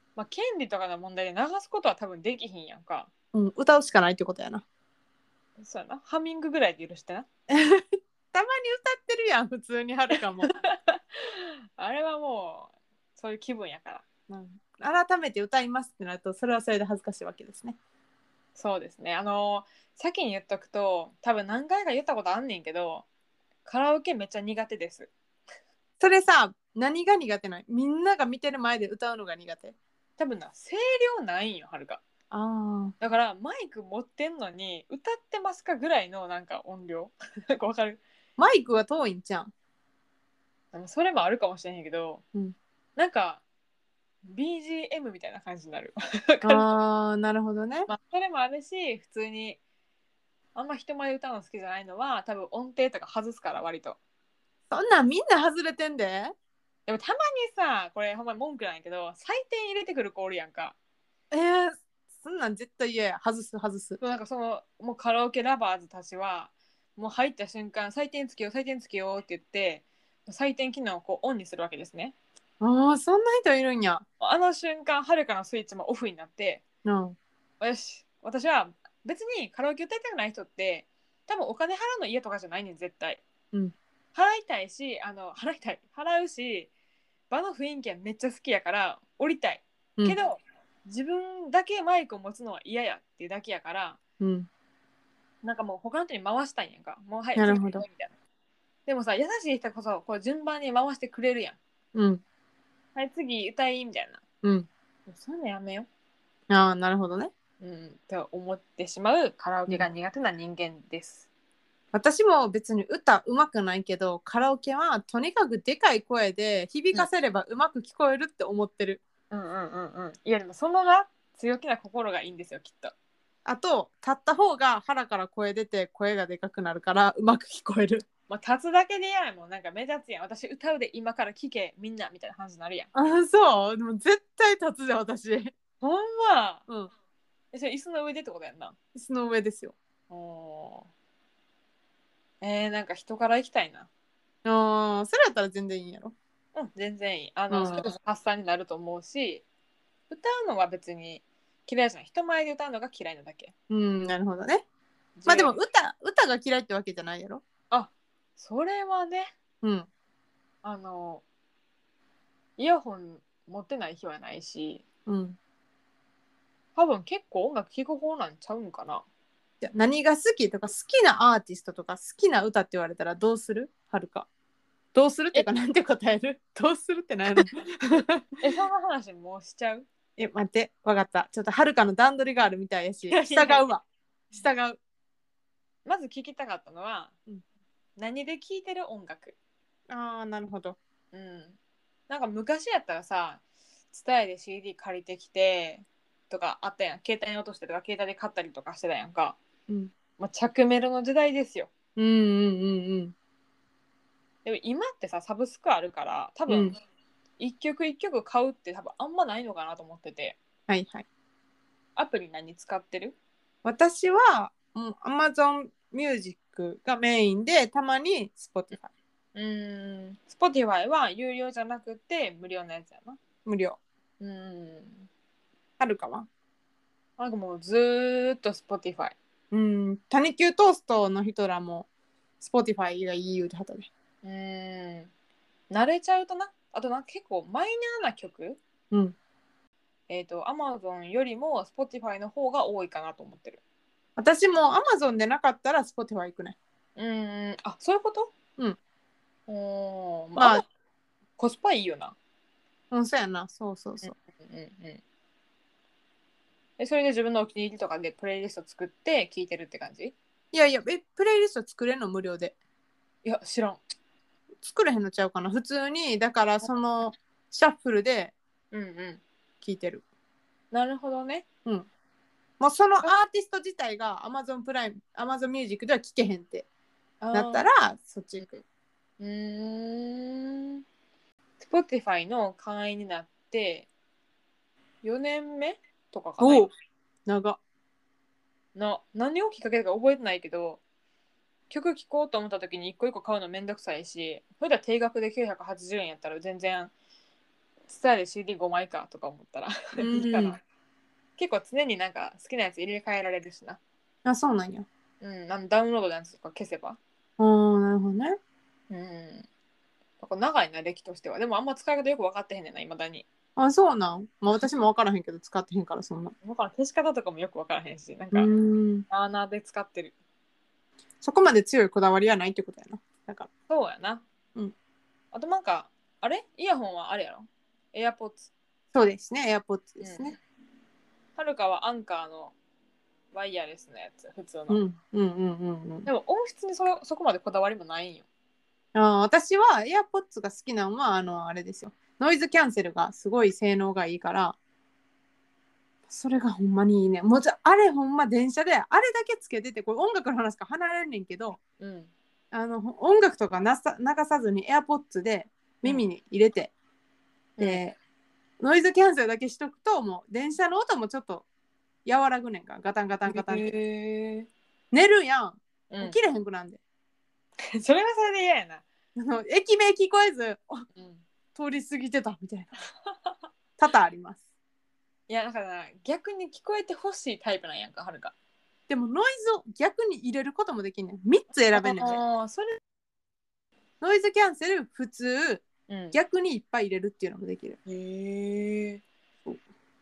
まあ、権利とかの問題で流すことは多分できひんやんか。うん、歌うしかないってことやな。そうやな。ハミングぐらいで許してな。たまに歌ってるやん普通にはるかも。 あれはもうそういう気分やからうん改めて歌いますってなるとそれはそれで恥ずかしいわけですね。そうですねあの先に言っとくと多分何回か言ったことあんねんけどカラオケめっちゃ苦手ですそれさ何が苦手ないみんなが見てる前で歌うのが苦手。多分な声量ないんよはるかああ。だからマイク持ってんのに歌ってますかぐらいのなんか音量 なんかわかるマイクが遠いんじゃん。でもそれもあるかもしれへんけど、うんなんか BGM みたいな感じになる ああ、なるほどね。まあ、それもあるし普通にあんま人前で歌うの好きじゃないのは多分音程とか外すから割とそんなんみんな外れてんで。でもたまにさこれほんまに文句なんやけど採点入れてくる子おるやんかえー、そんなん絶対嫌や。外す外す。そうなんかそのもうカラオケラバーズたちはもう入った瞬間採点つけよう採点つけようって言って採点機能をこうオンにするわけですねああ、そんな人いるんや。あの瞬間はるかのスイッチもオフになってうん。よし私は別にカラオケ歌いたくない人って多分お金払うの家とかじゃないねん絶対、うん払いたいしあの払いたい払うし場の雰囲気はめっちゃ好きやから降りたいうんけど、自分だけマイクを持つのは嫌やっていうだけやからうんなんかもう他の人に回したいんやんかもうはいなるほど次みたいなでもさ優しい人こそこう順番に回してくれるやんうんはい次歌いみたいなうんそういうのやめよああなるほどねう、うん、と思ってしまうカラオケが苦手な人間です、私も別に歌うまくないけどカラオケはとにかくでかい声で響かせればうまく聞こえるって思ってる、うん、うんうんうんいやでもそのな強気な心がいいんですよきっとあと立った方が腹から声出て声がでかくなるからうまく聞こえるまあ、立つだけでやんもうなんか目立つやん私歌うで今から聞けみんなみたいな話になるやんあそうでも絶対立つで私ほんまうんえそれ椅子の上でってことやんな椅子の上ですよおーえー、なんか人から行きたいなあーそれやったら全然いいんやろうん全然いいあの、うんそれこそ発散になると思うし歌うのは別に嫌いじゃない人前で歌うのが嫌いなだけうんなるほどねまあでも自由歌歌が嫌いってわけじゃないやろそれはねうんあのイヤホン持ってない日はないしうん多分結構音楽聴く方なんちゃうんか なじゃあ何が好きとか好きなアーティストとか好きな歌って言われたらどうするはるかどうするっていうかなんて答える どうするってなんやろえそんな話もうしちゃう え待ってわかったちょっとはるかの段取りがあるみたいやしいやい従やうわ従うまず聞きたかったのは、うん何で聴いてる音楽、あーなるほどうん、なんか昔やったらさ伝えで CD 借りてきてとかあったやん携帯に落としてとか携帯で買ったりとかしてたやんか、うんまあ、着メロの時代ですようんうんうんうんでも今ってさサブスクあるから多う分ん一曲一曲買うって多分あんまないのかなと思っててはいはいアプリ何使ってる私はもう Amazon ミュージックがメインでたまに Spotify うーん Spotify は有料じゃなくて無料のやつやな無料うんはるかはなんかもうずーっと Spotify うん、タニキュートーストの人らも Spotify がいい言うてはったね。うーん慣れちゃうとなあとなんか結構マイナーな曲うん。えっ、と Amazon よりも Spotify の方が多いかなと思ってる私も Amazon でなかったら Spotify 行くね。うーんあそういうことうんおーまあ、まあ、コスパいいよなうん、そうやな。そうそうそう。うんうんうんえそれで自分のお気に入りとかでプレイリスト作って聴いてるって感じいやいや、え、プレイリスト作れんの無料で。いや知らん作れへんのちゃうかな。普通に、だからそのシャッフルでうんうん聞いてる。なるほどねもうそのアーティスト自体が Amazon プライム、Amazon ミュージックでは聞けへんってあーなったら、そっち行く。うーん Spotify の会員になって4年目とかかなう長っ。な何をきっかけか覚えてないけど曲聴こうと思った時に一個一個買うのめんどくさいしそれだ定額で980円やったら全然スタイル CD5 枚かとか思ったらいいかうんな結構常になんか好きなやつ入れ替えられるしな、あ、そうなんや。うん、あのダウンロードのやつとか消せばうん、なるほどね。うんなんか長いな歴としてはでもあんま使い方よく分かってへんねんないまだにあ、そうなん。まあ私も分からへんけど、使ってへんから、そんな。だから消し方とかもよく分からへんしなんかうん。アーナーで使ってるそこまで強いこだわりはないってことやな。だから。そうやなうんあとなんかあれイヤホンはあれやろ AirPods そうですね、AirPods ですうんね。はるかはアンカーのワイヤレスのやつ普通の、うん、うん、うん、うんうんでも音質にそそこまでこだわりもないんよあー。私は AirPods が好きなのは、あの、あれですよ。ノイズキャンセルがすごい性能がいいから、それがほんまにいいね。もうじゃあれほんま電車で、あれだけつけてて、これ音楽の話から離れんねんけど、うんあの、ほ音楽とかなさ流さずに AirPods で耳に入れて、で、ノイズキャンセルだけしとくと、もう電車の音もちょっと和らぐねんか。ガタンガタンガタンって。へえ寝るやん。うん、起きれへんくなんで、 それはそれで嫌やな、あの駅名聞こえずあうん、通り過ぎてたみ たいな多々ありますいやだから逆に聞こえてほしいタイプなんやんかはるかでもノイズを逆に入れることもできんねん3つ選べんねんでああそれ、ノイズキャンセル普通逆にいっぱい入れるっていうのもできるへえ